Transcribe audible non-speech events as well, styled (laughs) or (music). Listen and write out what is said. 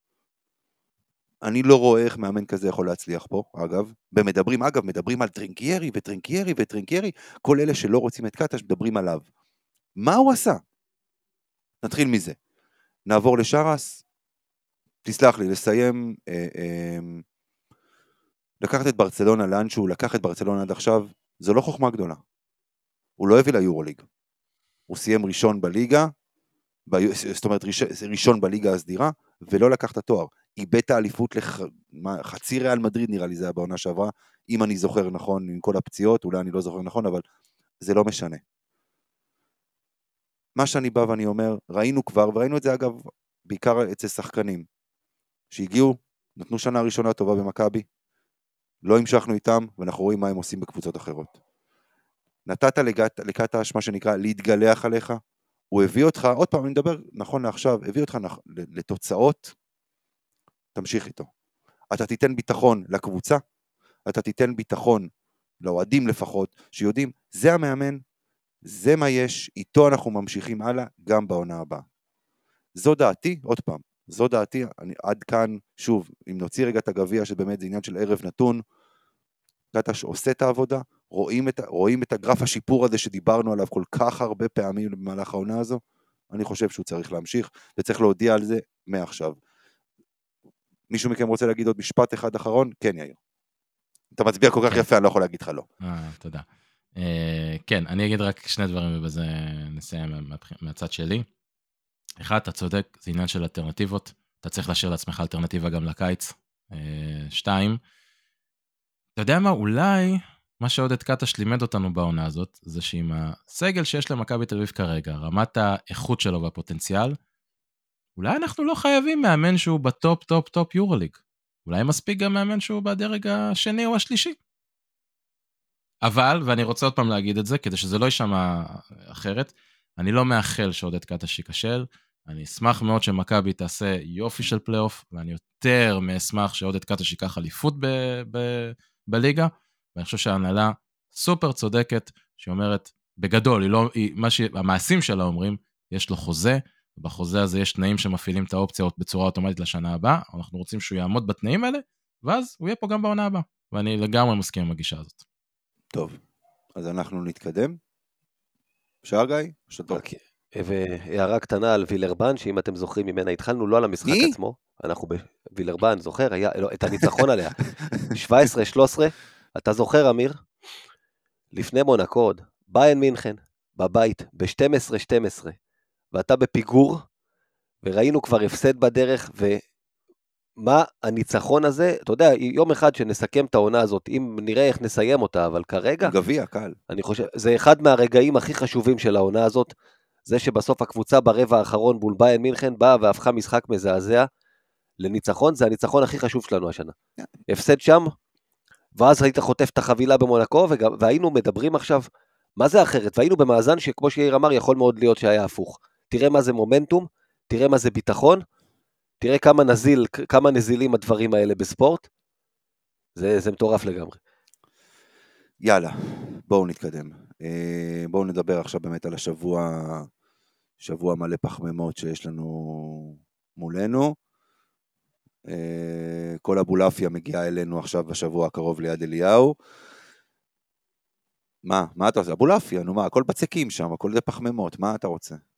אני לא רואה איך מאמן כזה יכול להצליח פה, אגב. ומדברים, אגב, מדברים על טרנקיירי וטרנקיירי וטרנקיירי, כל אלה שלא רוצים את קטש מדברים עליו. מה הוא עשה? נתחיל מזה. נעבור לשרס, תסלח לי, לסיים, אה, אה, לקחת את ברצלונה לאן שהוא לקח את ברצלונה עד עכשיו, זו לא חוכמה גדולה. הוא לא הביא ליורוליג. הוא סיים ראשון בליגה, ב... זאת אומרת ראש... ראשון בליגה הסדירה, ולא לקח את התואר. איבד את האליפות לחצי לח... ריאל מדריד נראה לי זה היה בעונה שעברה, אם אני זוכר נכון עם כל הפציעות, אולי אני לא זוכר נכון, אבל זה לא משנה. מה שאני בא ואני אומר, ראינו כבר, וראינו את זה אגב בעיקר אצל שחקנים, שהגיעו, נתנו שנה ראשונה טובה במכבי, לא המשכנו איתם, ואנחנו רואים מה הם עושים בקבוצות אחרות. נתת לקטש מה שנקרא להתגלח עליך, הוא הביא אותך, עוד פעם אני מדבר נכון לעכשיו, הביא אותך נח, לתוצאות, תמשיך איתו. אתה תיתן ביטחון לקבוצה, אתה תיתן ביטחון לאוהדים לפחות, שיודעים, זה המאמן, זה מה יש, איתו אנחנו ממשיכים הלאה גם בעונה הבאה. זו דעתי, עוד פעם, זו דעתי, אני, עד כאן, שוב, אם נוציא רגע את הגביע, שבאמת זה עניין של ערב נתון, קטש עושה את העבודה, רואים את, רואים את הגרף השיפור הזה שדיברנו עליו כל כך הרבה פעמים במהלך העונה הזו? אני חושב שהוא צריך להמשיך, וצריך להודיע על זה מעכשיו. מישהו מכם רוצה להגיד עוד משפט אחד אחרון? כן, יאיר. אתה מצביע כל כך כן. יפה, אני לא יכול להגיד לך לא. אה, תודה. אה, כן, אני אגיד רק שני דברים ובזה נסיים מה- מהצד שלי. אחד, אתה צודק, זה עניין של אלטרנטיבות. אתה צריך להשאיר לעצמך אלטרנטיבה גם לקיץ. אה, שתיים, אתה יודע מה, אולי מה שעודד קטש לימד אותנו בעונה הזאת, זה שעם הסגל שיש למכבי תל אביב כרגע, רמת האיכות שלו והפוטנציאל, אולי אנחנו לא חייבים מאמן שהוא בטופ טופ טופ יורוליג. אולי מספיק גם מאמן שהוא בדרג השני או השלישי. אבל, ואני רוצה עוד פעם להגיד את זה, כדי שזה לא יישמע אחרת, אני לא מאחל שעודד קטש ייכשל, אני אשמח מאוד שמכבי תעשה יופי של פלייאוף, ואני יותר מאשמח שעודד קטש ייקח אליפות בליגה, ואני חושב שההנהלה סופר צודקת, שאומרת, בגדול, היא לא, היא, מה שהמעשים שלה אומרים, יש לו חוזה, ובחוזה הזה יש תנאים שמפעילים את האופציות בצורה אוטומטית לשנה הבאה, אנחנו רוצים שהוא יעמוד בתנאים האלה, ואז הוא יהיה פה גם בעונה הבאה. ואני לגמרי מסכים עם הגישה הזאת. טוב, אז אנחנו נתקדם. אפשר גיא? שאתה- רק והערה קטנה על וילרבן, שאם אתם זוכרים ממנה התחלנו, לא על המשחק מי? עצמו, אנחנו בווילרבן, זוכר? היה, לא, את הניצחון עליה. (laughs) 17-13, אתה זוכר, אמיר? לפני מונקו עוד, ביין מינכן, בבית, ב-12-12, ואתה בפיגור, וראינו כבר הפסד בדרך, ומה הניצחון הזה, אתה יודע, יום אחד שנסכם את העונה הזאת, אם נראה איך נסיים אותה, אבל כרגע, גביע, קל. אני חושב, זה אחד מהרגעים הכי חשובים של העונה הזאת, זה שבסוף הקבוצה ברבע האחרון מול ביין מינכן באה והפכה משחק מזעזע לניצחון, זה הניצחון הכי חשוב שלנו השנה. הפסד שם, ואז היית חוטף את החבילה במונקו, וגם, והיינו מדברים עכשיו, מה זה אחרת? והיינו במאזן שכמו שיאיר אמר, יכול מאוד להיות שהיה הפוך. תראה מה זה מומנטום, תראה מה זה ביטחון, תראה כמה נזיל, כמה נזילים הדברים האלה בספורט. זה, זה מטורף לגמרי. יאללה, בואו נתקדם. אה, בואו נדבר עכשיו באמת על השבוע, שבוע מלא פחמימות שיש לנו מולנו. אה, כל אבולעפיה מגיעה אלינו עכשיו בשבוע הקרוב ליד אליהו. מה, מה אתה עושה? אבולעפיה, נו מה, הכל בצקים שם, הכל זה פחמימות, מה אתה רוצה?